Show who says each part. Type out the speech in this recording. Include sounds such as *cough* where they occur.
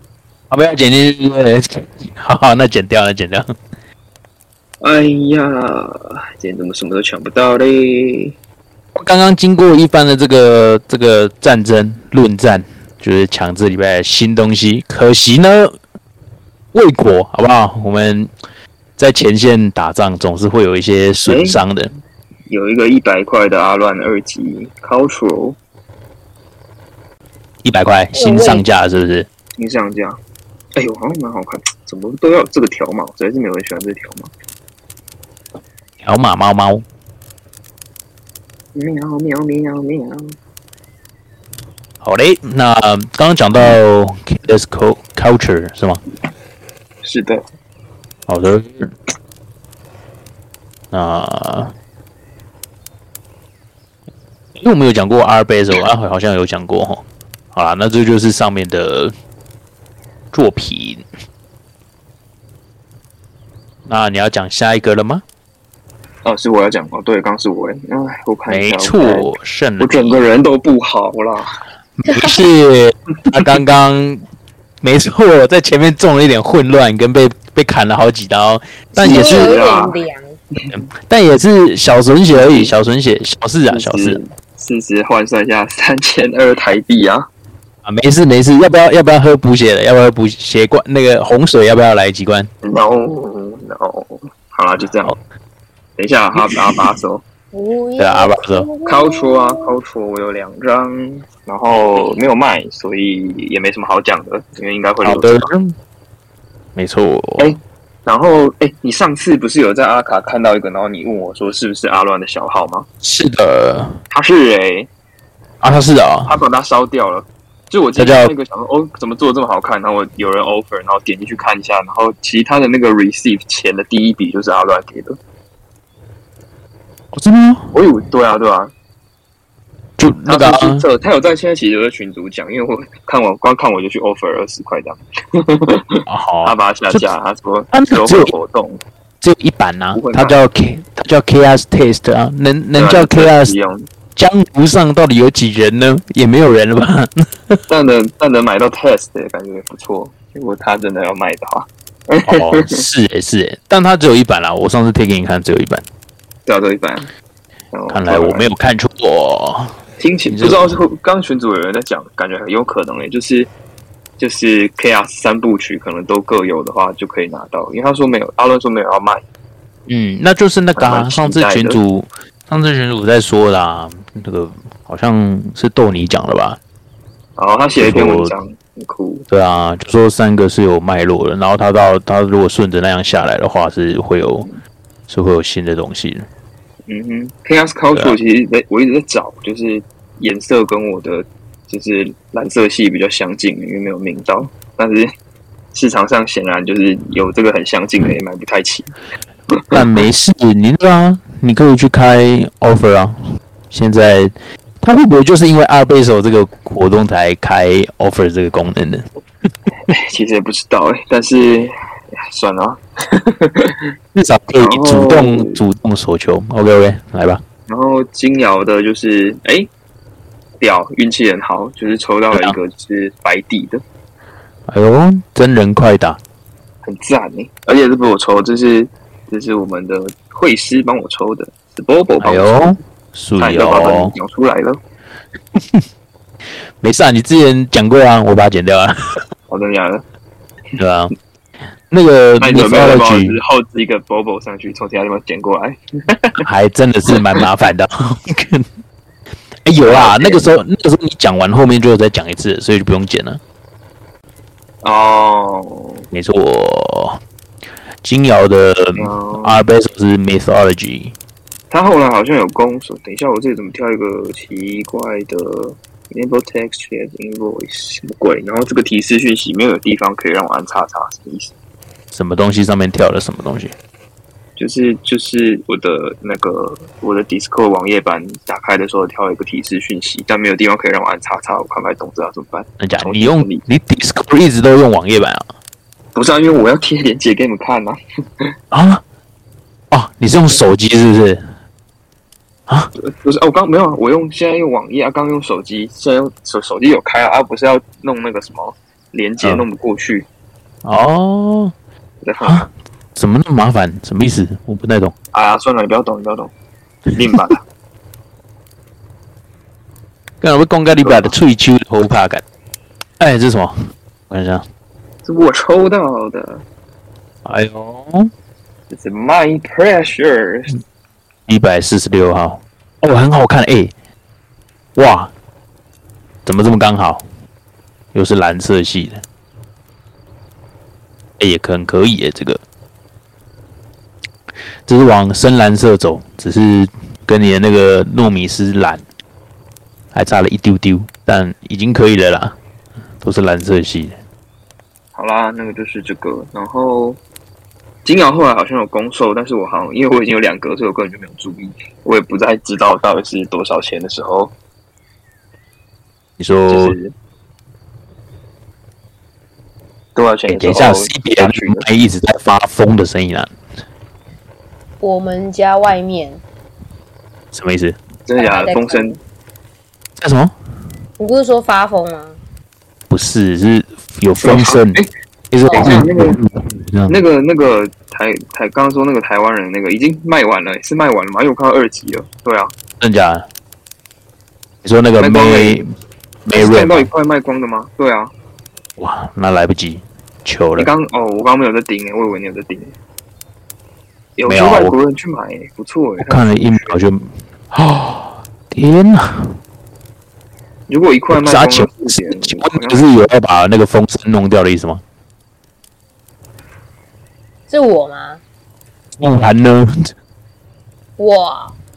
Speaker 1: 啊，不要剪进去，对 *laughs* 不对好好，那剪掉，那剪掉。
Speaker 2: 哎呀，今天怎么什么都抢不到嘞？
Speaker 1: 刚刚经过一番的这个这个战争论战，就是抢这礼拜的新东西。可惜呢，未果，好不好？我们在前线打仗，总是会有一些损伤的。
Speaker 2: 有一个一百块的阿乱二级 Cultural
Speaker 1: 一百块新上架，是不是？
Speaker 2: 新上架，哎呦，好像蛮好看，怎么都要这个条码，我实在是没有人喜欢这条码。
Speaker 1: 条码猫猫，
Speaker 2: 喵喵喵喵，
Speaker 1: 好嘞。那刚刚讲到 Kids Culture 是吗？
Speaker 2: 是的，
Speaker 1: 好的。那因为我们有讲过阿尔卑斯，啊，好像有讲过哈。好啦，那这就是上面的作品。那你要讲下一个了吗？
Speaker 2: 哦，是我要讲哦，对，刚刚是我，哎，我看一
Speaker 1: 没
Speaker 2: 下，我
Speaker 1: 错，胜
Speaker 2: 看
Speaker 1: 利
Speaker 2: 我。整个人都不好啦，
Speaker 1: 没事，他刚刚没错，在前面中了一点混乱，跟被被砍了好几刀，但也
Speaker 3: 有
Speaker 1: 是
Speaker 3: 一
Speaker 2: 啊
Speaker 3: 点凉。
Speaker 1: 但也是小损血而已，小损血，小事啊，小事啊
Speaker 2: 四十换算一下三千二台币啊，
Speaker 1: 啊，没事没事，要不要要不要喝补血的？要不要补血罐？那个红水要不要来几罐？
Speaker 2: no no，好啦，就这样
Speaker 1: 好。
Speaker 2: 等一下，阿阿巴手
Speaker 1: 对啊，阿爸说，
Speaker 2: ，Culture 啊，Culture 我有两张，然后没有卖，所以也没什么好讲的，因为应该会
Speaker 1: 好
Speaker 2: 流
Speaker 1: 的
Speaker 2: 失。，
Speaker 1: 没错，
Speaker 2: 哎然后，哎，你上次不是有在阿卡看到一个，然后你问我说是不是阿乱的小号吗？
Speaker 1: 是的，
Speaker 2: 他是哎、
Speaker 1: 啊，他是的哦，
Speaker 2: 他把它烧掉了。就我记
Speaker 1: 这
Speaker 2: 得
Speaker 1: 叫
Speaker 2: 那个想说，哦，怎么做的这么好看？然后我有人 offer，然后点进去看一下，然后其他的那个 receive 钱的第一笔就是阿乱给的。
Speaker 1: 哦真的吗？
Speaker 2: 我以为对啊，对啊，
Speaker 1: 就那个
Speaker 2: 他是
Speaker 1: 啊
Speaker 2: 这他有在现在其实有在群组讲，因为我看我光看我就去 offer 二十块这样，
Speaker 1: 啊好
Speaker 2: 他
Speaker 1: 啊，
Speaker 2: 把它下架，他说
Speaker 1: 他那
Speaker 2: 之
Speaker 1: 个
Speaker 2: 后
Speaker 1: 只有
Speaker 2: 会活动，
Speaker 1: 只有一版呐
Speaker 2: 不会，吧
Speaker 1: 它叫 K，它叫 Chaos Test 啊，能能
Speaker 2: 对啊
Speaker 1: 叫
Speaker 2: 这个
Speaker 1: Chaos
Speaker 2: 不用，
Speaker 1: 江湖上到底有几人呢？也没有人了吧？
Speaker 2: 但能但能买到 test 的感觉也不错。如果他真的要卖的话，
Speaker 1: 哦， *laughs* 是诶是诶，但它只有一版啦。我上次贴给你看，只有一版。
Speaker 2: 对啊，都一般。然后
Speaker 1: 看来我没有看错哦。
Speaker 2: 听起
Speaker 1: 你
Speaker 2: 不
Speaker 1: 这
Speaker 2: 知道是会，刚群主有人在讲，感觉很有可能诶、就是就是 K R 三部曲可能都各有的话，就可以拿到。因为他说没有，阿伦说没有要卖，
Speaker 1: 嗯，那就是那个
Speaker 2: 还
Speaker 1: 啊
Speaker 2: 蛮期
Speaker 1: 上次
Speaker 2: 待的
Speaker 1: 群主，上次群主在说啦、那个好像是逗你讲了吧？
Speaker 2: 然后他写了一篇文章，很酷。
Speaker 1: 对啊，就说三个是有脉络的，然后他到他如果顺着那样下来的话，是会有是会有新的东西的。
Speaker 2: 嗯哼，K R Culture 其实在我一直在找，就是颜色跟我的就是蓝色系比较相近，因为没有名到，但是。市场上显然就是有这个很相近的，也买不太起。
Speaker 1: 但没事，你那个啊，你可以去开 offer 啊。现在他会不会就是因为二倍手这个活动才开 offer 这个功能呢？
Speaker 2: 其实也不知道哎、但是哎算了啊，
Speaker 1: 至少可以主
Speaker 2: 然后
Speaker 1: 动主动索求。OK OK，来吧。
Speaker 2: 然后金瑶的就是哎、屌，运气很好，就是抽到了
Speaker 1: 啊
Speaker 2: 一个就是白底的，
Speaker 1: 哎呦，真人快打，
Speaker 2: 很赞哎、而且这不是我抽，这是这是我们的会师帮我抽的，是 Bobo
Speaker 1: 哎
Speaker 2: 帮我啊抽的，
Speaker 1: 呦，素
Speaker 2: 看一下把本
Speaker 1: 哦，
Speaker 2: 鸟出来了，
Speaker 1: 没事啊，你之前讲过啊，我把它剪掉啊，
Speaker 2: 我真的假的？
Speaker 1: 对吧、啊？那个
Speaker 2: 那你有没有帮我
Speaker 1: mythology
Speaker 2: 就是后置一个 Bobo 上去，从其他地方捡过来？
Speaker 1: 还真的是蛮麻烦
Speaker 2: *laughs*
Speaker 1: 的。哎、有啊，那个时候那个时候你讲完后面就有再讲一次，所以就不用剪了。
Speaker 2: 哦，
Speaker 1: 没错，金瑶的
Speaker 2: 哦
Speaker 1: R b a s 是 mythology，
Speaker 2: 他后来好像有公说，等一下我这里怎么跳一个奇怪的 enable text a invoice 什么鬼？然后这个提示讯息没有地方可以让我按叉叉，什么意思？
Speaker 1: 什么东西上面跳了什么东西？
Speaker 2: 就是就是我的那个我的 Discord 网页版打开的时候跳了一个提示讯息，但没有地方可以让我按叉叉，我看不太懂这要怎么办？
Speaker 1: 那讲
Speaker 2: 重新
Speaker 1: 你用
Speaker 2: 整理
Speaker 1: 你 Discord 一直都用网页版啊？
Speaker 2: 不是啊，因为我要贴链接给你们看呐、
Speaker 1: 啊？哦，你是用手机是不是？
Speaker 2: 不是哦，我刚没有啊，我用现在用网页啊，刚用手机，现在用手手机有开啊，啊不是要弄那个什么连接
Speaker 1: 嗯
Speaker 2: 弄不过去，
Speaker 1: 哦，
Speaker 2: 我在看
Speaker 1: 啊怎么那么麻烦？什么意思？我不太懂。
Speaker 2: 啊，算了，你不要懂，你不要懂，另 *laughs* 吧。
Speaker 1: 刚才我讲到你把的喙秋头怕感。哎，这是什么？我看一下。
Speaker 2: 是我抽到的，
Speaker 1: 哎呦，
Speaker 2: 这是 My Pressure，
Speaker 1: 一百四十六号，哦，很好看。哎，哇，怎么这么刚好？又是蓝色系的。哎，也很可以耶，这个。这是往深蓝色走，只是跟你的那个糯米是蓝，还差了一丢丢，但已经可以了啦。都是蓝色系的。
Speaker 2: 好啦，那个就是这个。然后金瑶后来好像有公售，但是我好像因为我已经有两格，所以我根本就没有注意，我也不太知道到底是多少钱的时候，
Speaker 1: 你说、
Speaker 2: 就是。多少钱
Speaker 1: 哎
Speaker 2: 你说？
Speaker 1: 等一下
Speaker 2: 哦
Speaker 1: ，C 别
Speaker 2: 下
Speaker 1: 人
Speaker 2: 去了。
Speaker 1: 麦一直在发疯的声音啊，
Speaker 3: 我们家外面
Speaker 1: 什么意思？
Speaker 2: 真的假的？风声
Speaker 1: 叫什么？
Speaker 3: 你不是说发疯吗？
Speaker 1: 不是，是有风声。
Speaker 2: 哎
Speaker 1: 就是嗯
Speaker 2: 等一下那个
Speaker 1: 这样
Speaker 2: 那个那个台台刚刚说那个台湾人那个已经卖完了，是卖完了吗？因为我看到二集了。对啊，
Speaker 1: 真假的？你说那个
Speaker 2: 那个
Speaker 1: May May
Speaker 2: 是看到一
Speaker 1: Ray
Speaker 2: 块卖光的吗？对啊，
Speaker 1: 哇，那来不及，求
Speaker 2: 你
Speaker 1: 了。
Speaker 2: 刚哦，我刚刚没有在盯诶，我以为你有在盯。有
Speaker 1: 没
Speaker 2: 些
Speaker 1: 有啊
Speaker 2: 外
Speaker 1: 我
Speaker 2: 国人去买诶，不错欸
Speaker 1: 我
Speaker 2: 诶。
Speaker 1: 看了一秒就，哦，天哪！
Speaker 2: 如果一块卖
Speaker 1: 是啊，
Speaker 2: 光
Speaker 1: 请
Speaker 2: 了
Speaker 1: 问
Speaker 2: 四点，
Speaker 1: 请
Speaker 2: 好
Speaker 1: 问
Speaker 2: 像
Speaker 1: 不是有要把那个风声弄掉的意思吗？
Speaker 3: 是我吗？
Speaker 2: 嗯
Speaker 1: 不然呢？
Speaker 3: 我
Speaker 1: 哦